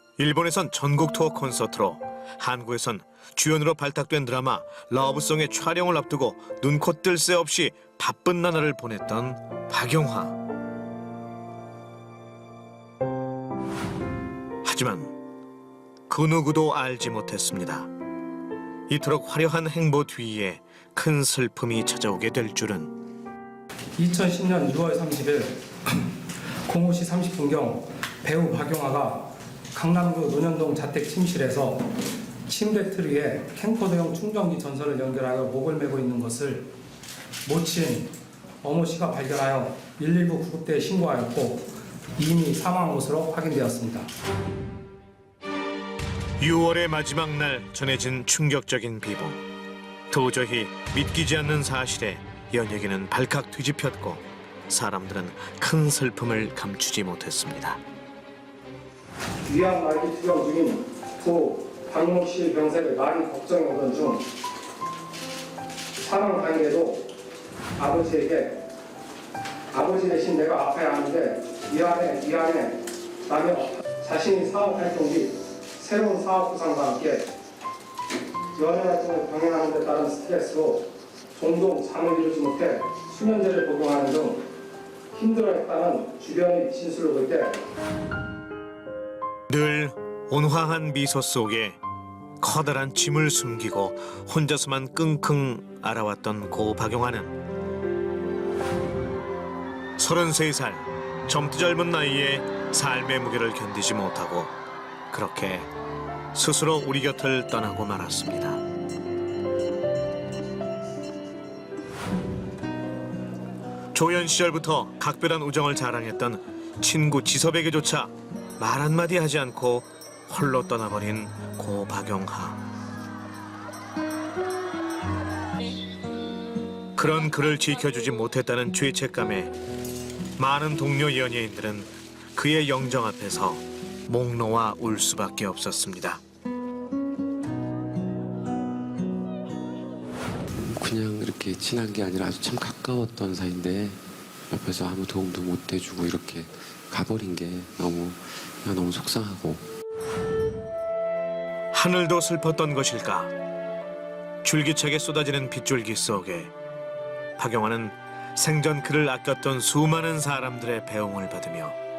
일본에선 전국 투어 콘서트로 한국에선 주연으로 발탁된 드라마 러브송의 촬영을 앞두고 눈코 뜰 새 없이 바쁜 나날을 보냈던 박용화. 하지만 그 누구도 알지 못했습니다. 이토록 화려한 행보 뒤에 큰 슬픔이 찾아오게 될 줄은 2010년 6월 30일 05시 30분경 배우 박용화가 강남구 논현동 자택 침실에서 침대 틀 위에 캠코더용 충전기 전선을 연결하여 목을 메고 있는 것을 모친 어모 씨가 발견하여 119 구급대에 신고하였고 이미 사망한 것으로 확인되었습니다. 6월의 마지막 날 전해진 충격적인 비보. 도저히 믿기지 않는 사실에 연예계는 발칵 뒤집혔고 사람들은 큰 슬픔을 감추지 못했습니다. 위안 말기 투병 중인 고 박모 씨 병세를 많이 걱정해 오던 중 사망 당일에도 아버지에게 아버지 대신 내가 아파야 하는데 미안해 미안해 라며 자신이 사업 활동 및 새로운 사업 구상과 함께 연애 활동을 병행하는 데 따른 스트레스로 종종 잠을 이루지 못해 수면제를 복용하는 등 힘들어했다는 주변의 진술을 볼때 늘 온화한 미소 속에 커다란 짐을 숨기고 혼자서만 끙끙 앓아왔던 고 박용화는 33살 젊디 젊은 나이에 삶의 무게를 견디지 못하고 그렇게 스스로 우리 곁을 떠나고 말았습니다. 조연 시절부터 각별한 우정을 자랑했던 친구 지섭에게조차 말 한마디 하지 않고 홀로 떠나버린 고 박용하. 그런 그를 지켜주지 못했다는 죄책감에 많은 동료 연예인들은 그의 영정 앞에서 목 놓아 울 수밖에 없었습니다. 그냥 이렇게 친한 게 아니라 아주 참 가까웠던 사이인데 옆에서 아무 도움도 못 해주고 이렇게 가버린 게 너무 너무 속상하고 하늘도 슬펐던 것일까? 줄기차게 쏟아지는 빗줄기 속에 박용화는 생전 그를 아꼈던 수많은 사람들의 배웅을 받으며